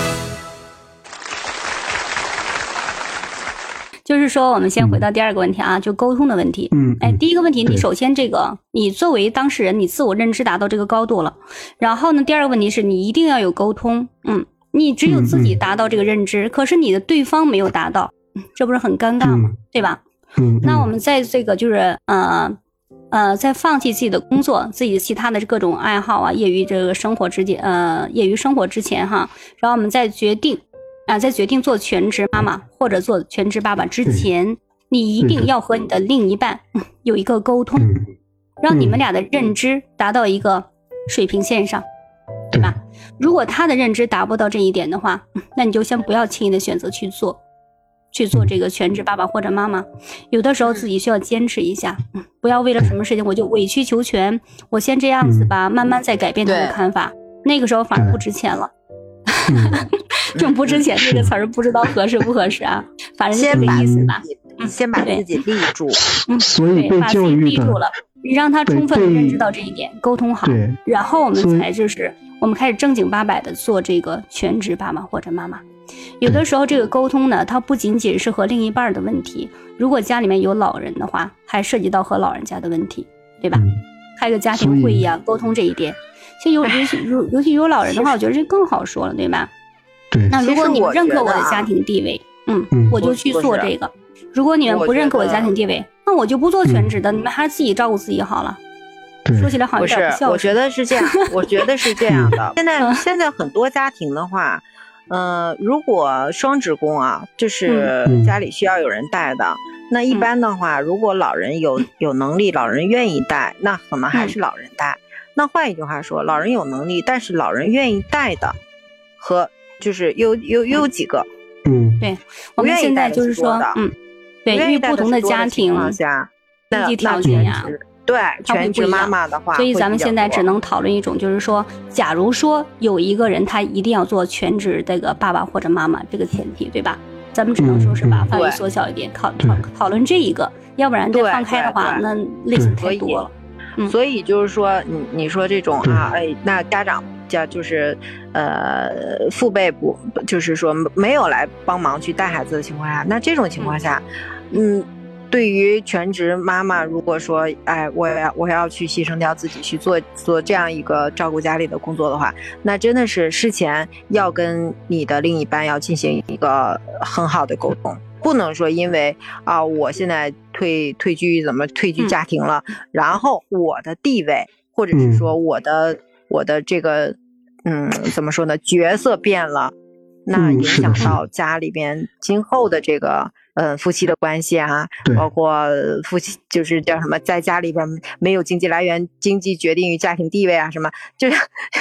就是说，我们先回到第二个问题啊，就沟通的问题。嗯，哎，第一个问题，对你首先这个，你作为当事人，你自我认知达到这个高度了。然后呢，第二个问题是你一定要有沟通，嗯，你只有自己嗯嗯达到这个认知，可是你的对方没有达到，嗯这不是很尴尬吗？嗯对吧？嗯，那我们在这个就是呃呃，在放弃自己的工作、自己其他的各种爱好啊、业余这个生活之前，呃，业余生活之前哈，然后我们在决定啊、在决定做全职妈妈或者做全职爸爸之前，你一对定对要和你的另一半 嗯有一个沟通，嗯，让你们嗯俩的认知达到一个水平线上。对吧？如果他的认知达不到这一点的话， 嗯那你就先不要轻易的选择去做，去做这个全职爸爸或者妈妈。有的时候嗯自己需要坚持一下，嗯不要为了什么事情我就委曲求全，我先这样子嗯吧，慢慢再改变他的对看法。那个时候反而对不值钱了， 嗯这种不值钱这个词儿不知道合适不合适 啊，反正就先这把个意自思己吧。嗯先把对自己立住，所以对，嗯被把自教己育逼的住了，你让他对充分的认知被到这一点，沟通好，对然后我所以们才就是我们开始正经八百的做这个全职爸妈或者妈妈。有的时候这个沟通呢，它不仅仅是和另一半儿的问题，如果家里面有老人的话，还涉及到和老人家的问题，对吧？嗯开个家庭会议啊，沟通这一点，其实尤尤 其尤尤其有老人的话，我觉得这更好说了，对吧？对那其如果实你们我认觉可我得的啊家庭地位，嗯，嗯我就不去不做是啊这个。如果你们我不认觉可我的家得庭地位，那我就不做全嗯职的，你们还是自己照顾自己好了。对说起 来好像不有点是不，孝我觉顺。得 是这样，我觉得是这样嗯的。现在现在很多家庭的话，呃，如果双职工啊，就是嗯嗯家里需要有人带的，那一嗯般的话，如果老人有有能力，老人愿意带，那可能嗯还是老人带。那换一句话说，老人有能力，但是老人愿意带的和就是又又又有几个，嗯我们愿意现在带的就是是多说的，嗯，对，因愿为意带不同的是多家情庭，况下，那经济那条全件呀职对它会全不职一妈样妈的话，所以会咱们比较现在只多能讨论一种，就是说，假如说有一个人他一定要做全职这个爸爸或者妈妈这个前提，对吧？咱们只能说是把嗯嗯范围对缩小一点，讨对讨讨论这一个，要不然再对放开的对话，对那类型所太以多了。嗯所以就是说，你你说这种啊，哎，那家长家就是，呃，父辈不就是说没有来帮忙去带孩子的情况下，那这种情况下，嗯，对于全职妈妈，如果说，哎，我要我要去牺牲掉自己去做做这样一个照顾家里的工作的话，那真的是事前嗯要跟你的另一半要进行一个很好的沟通，不能说因为啊、我现在退退居怎么退居嗯家庭了，然后我的地位或者是嗯说我的、我的这个嗯怎么说呢角色变了，那嗯影是的响是的到家里边今后的这个嗯夫妻的关系啊，对包括呃夫妻就是叫什么，在家里边没有经济来源，经济决定于家庭地位啊，什么，就